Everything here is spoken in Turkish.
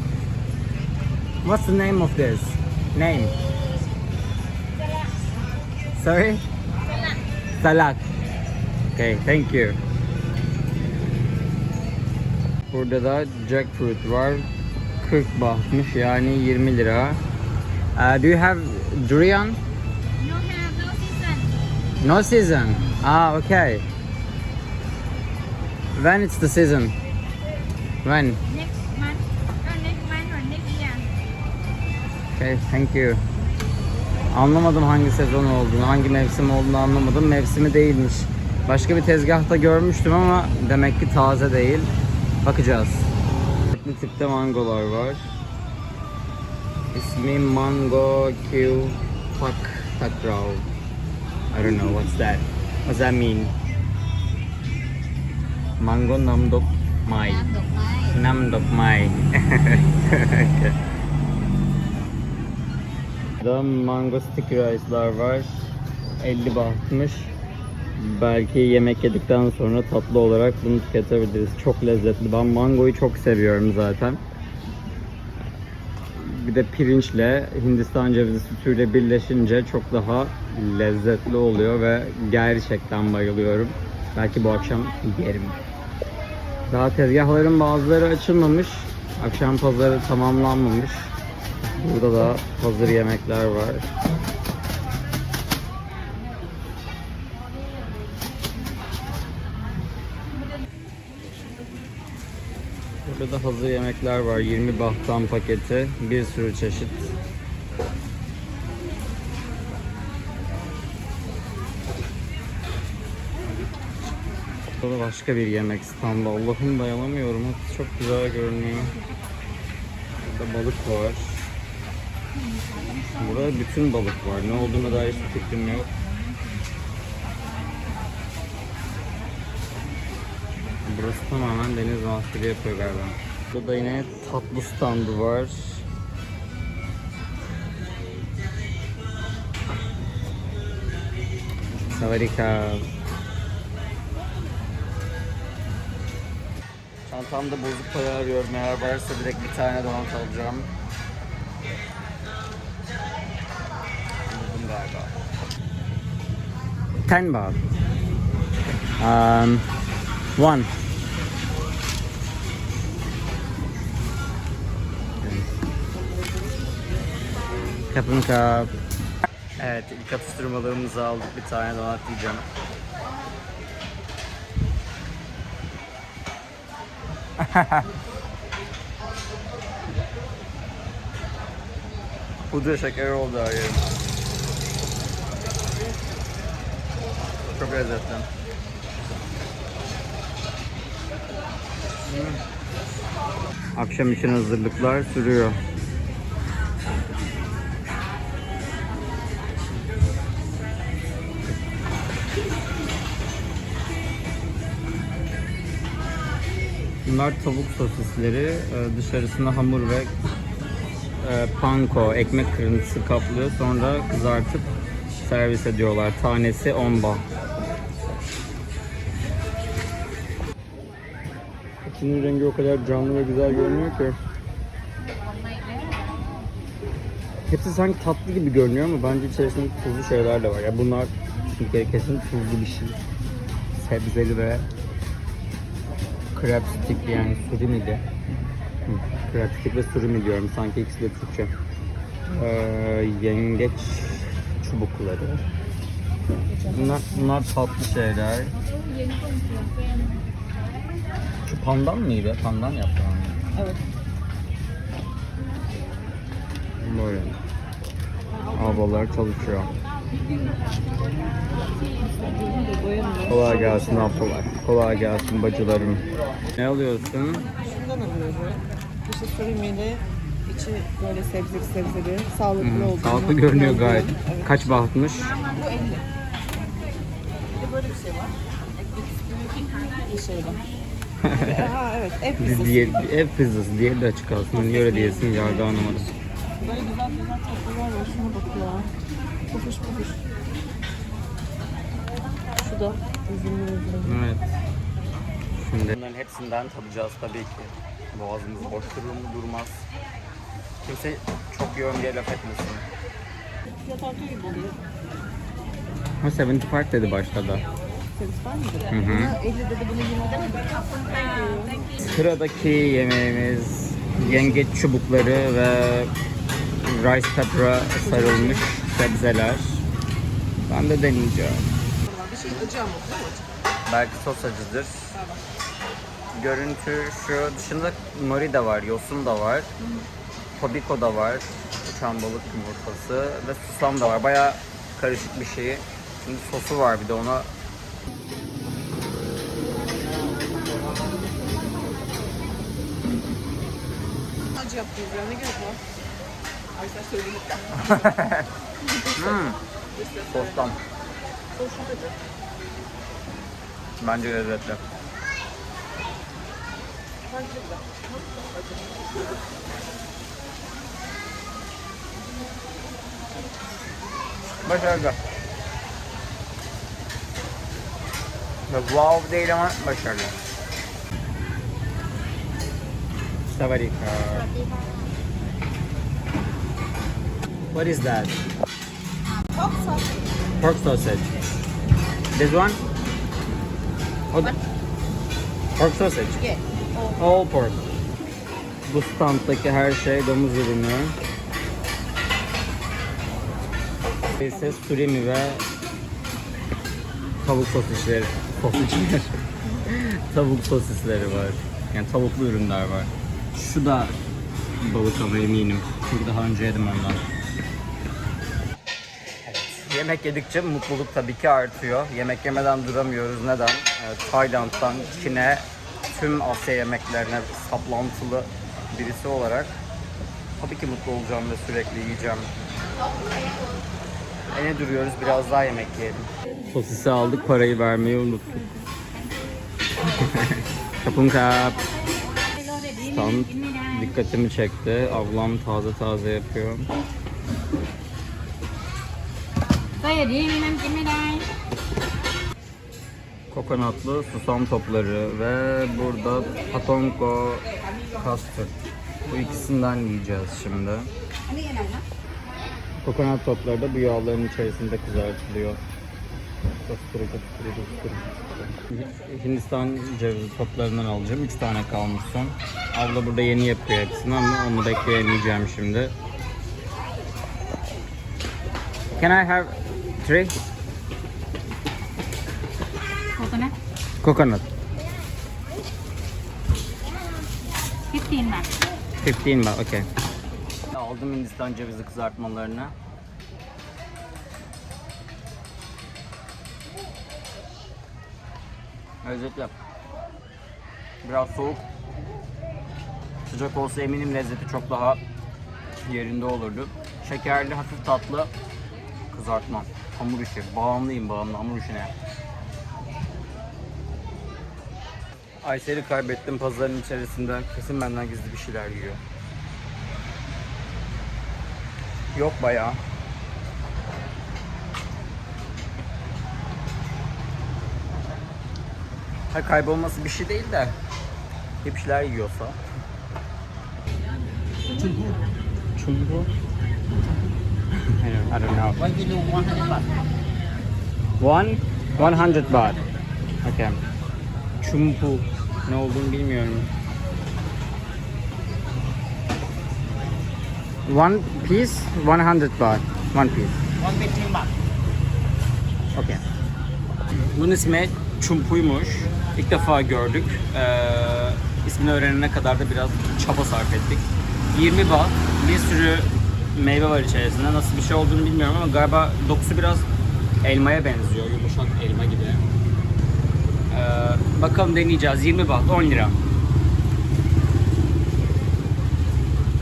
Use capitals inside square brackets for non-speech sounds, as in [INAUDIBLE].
What's the name of this? Name? Sorry? Salak. Okay, thank you. Burada da jackfruit var. 40 bahtmış yani 20 lira. Uh, do you have durian? Have no season. No season. Ah, okay. When it's the season? When? Next month. Uh, next month or next year. Okay, thank you. Anlamadım hangi sezon olduğunu, hangi mevsim olduğunu anlamadım. Mevsimi değilmiş. Başka bir tezgahta görmüştüm ama demek ki taze değil. Bakacağız. Farklı tipte mangolar var. İsmi Mango Q Pak Takraw. I don't know what's that. What does that mean? Mango Namdok Mai. Namdok Mai. [LAUGHS] okay. Burada mango sticky rice'lar var. 50 bahtmış. Belki yemek yedikten sonra tatlı olarak bunu tüketebiliriz. Çok lezzetli. Ben mangoyu çok seviyorum zaten. Bir de pirinçle Hindistan cevizi sütüyle birleşince çok daha lezzetli oluyor ve gerçekten bayılıyorum. Belki bu akşam yerim. Daha tezgahların bazıları açılmamış. Akşam pazarı tamamlanmamış. Burada da hazır yemekler var. Burada da hazır yemekler var. 20 bahtan paketi. Bir sürü çeşit. Burada başka bir yemek standı. Allah'ım dayanamıyorum. Çok güzel görünüyor. Burada balık var. Burada bütün balık var. Ne olduğuna dair hiçbir fikrim yok. Burası tamamen deniz mahsulü yapıyor galiba. Burada yine tatlı standı var. Savarika. Çantamda bozuk para arıyorum. Eğer varsa direkt bir tane donat alacağım. 10 baht. Um, one. Kapın kap. Evet ilk atıştırmalığımızı aldık. Bir tane donat yiyeceğim. [LAUGHS] Pudra şekeri oldu her yerim. Çok lezzetli. Akşam için hazırlıklar sürüyor. Bunlar tavuk sosisleri. Ee, Dışarısında hamur ve e, panko, ekmek kırıntısı kaplıyor. Sonra kızartıp servis ediyorlar. Tanesi 10 baht. İçinin rengi o kadar canlı ve güzel görünüyor ki. Hepsi sanki tatlı gibi görünüyor ama bence içerisinde tuzlu şeyler de var. Ya bunlar çünkü kesin tuzlu bir şey. Sebzeli ve crab stick yani suri miydi? Crab stick ve suri diyorum sanki ikisi de Türkçe. Ee, yengeç çubukları. Bunlar, bunlar tatlı şeyler. Şu pandan mıydı? Pandan mı? Evet. Böyle. Arabalar çalışıyor. Kolay gelsin ablalar. Kolay gelsin bacılarım. Ne alıyorsun? Şundan alıyoruz. Dışı surimiyle, içi böyle sebzeli sebzeli, sağlıklı Hmm, olduğunu. sağlıklı görünüyor gayet. Evet. Kaç bahtmış? Bu 50. Bir de böyle bir şey var. Bir şey var. Aha evet, ev pizzası. Diye, ev pizzası diye de açık kalsın. Hani öyle diyesin yargı anlamadım. Böyle güzel güzel tatlılar var. Şuna bak ya. Pufuş pufuş. Şu da üzümlü üzümlü. Evet. Şimdi bunların hepsinden tadacağız tabii ki. Boğazımız boş durur mu durmaz. Kimse çok yoğun diye laf etmesin. Fiyat artıyor gibi oluyor. Ama 75 dedi başta da. Servis var mıydı? Hı hı. Buna 50 dedi, buna 20 demedi. Sıradaki yemeğimiz yengeç çubukları ve rice pepper'a sarılmış sebzeler. Ben de deneyeceğim. Bir şey acı ama? Belki sos acıdır. Görüntü şu. Dışında nori de var, yosun da var. Tobiko da var. Uçan balık yumurtası ve susam da var. Baya karışık bir şey. Şimdi sosu var bir de ona. Acı yaptınız ya ne gerek var? Ay sen söyledin. Hmm. Sostan. Sosu dedi. Bence lezzetli. Bence güzel. Başarılı. Ve wow değil ama başarılı. Savarika. What is that? Pork sausage. This one? Oh, pork sausage. Yeah. All pork. Bu standdaki her şey domuz ürünü. ise surimi ve tavuk sosisleri. Sosisler. [LAUGHS] tavuk sosisleri var. Yani tavuklu ürünler var. Şu da balık ama eminim. Çünkü daha önce yedim ondan. Yemek yedikçe mutluluk tabii ki artıyor. Yemek yemeden duramıyoruz. Neden? Ee, Tayland'dan Çin'e tüm Asya yemeklerine saplantılı birisi olarak tabii ki mutlu olacağım ve sürekli yiyeceğim. E ne duruyoruz? Biraz daha yemek yiyelim. Sosisi aldık, parayı vermeyi unuttuk. [LAUGHS] Kapım kap. Stand dikkatimi çekti. Ablam taze taze yapıyor. Kokonatlı susam topları ve burada patonko kastır. Bu ikisinden yiyeceğiz şimdi. Kokonat topları da bu yağların içerisinde kızartılıyor. Hindistan cevizi toplarından alacağım. 3 tane kalmış son. Abla burada yeni yapıyor hepsini ama onu bekleyemeyeceğim şimdi. Can I have three? Coconut. Coconut. 15 baht. 15 baht, okay. Aldım Hindistan cevizi kızartmalarını. Lezzetli. Biraz soğuk. Sıcak olsa eminim lezzeti çok daha yerinde olurdu. Şekerli, hafif tatlı kızartma. Hamur işi. Bağımlıyım bağımlı hamur işine. Aysel'i kaybettim pazarın içerisinde. Kesin benden gizli bir şeyler yiyor. Yok bayağı. Ha kaybolması bir şey değil de hep şeyler yiyorsa. Çumbu. Çumbu. I don't know. One kilo 100 baht. One, 100 baht. Okay. Çumpu. Ne olduğunu bilmiyorum. One piece, 100 baht. One piece. 115 baht. Okey. Bunun ismi Çumpuymuş. İlk defa gördük. Ee, ismini öğrenene kadar da biraz çaba sarf ettik. 20 baht. Bir sürü meyve var içerisinde. Nasıl bir şey olduğunu bilmiyorum ama galiba dokusu biraz elmaya benziyor. Yumuşak elma gibi. Ee, bakalım deneyeceğiz. 20 baht 10 lira.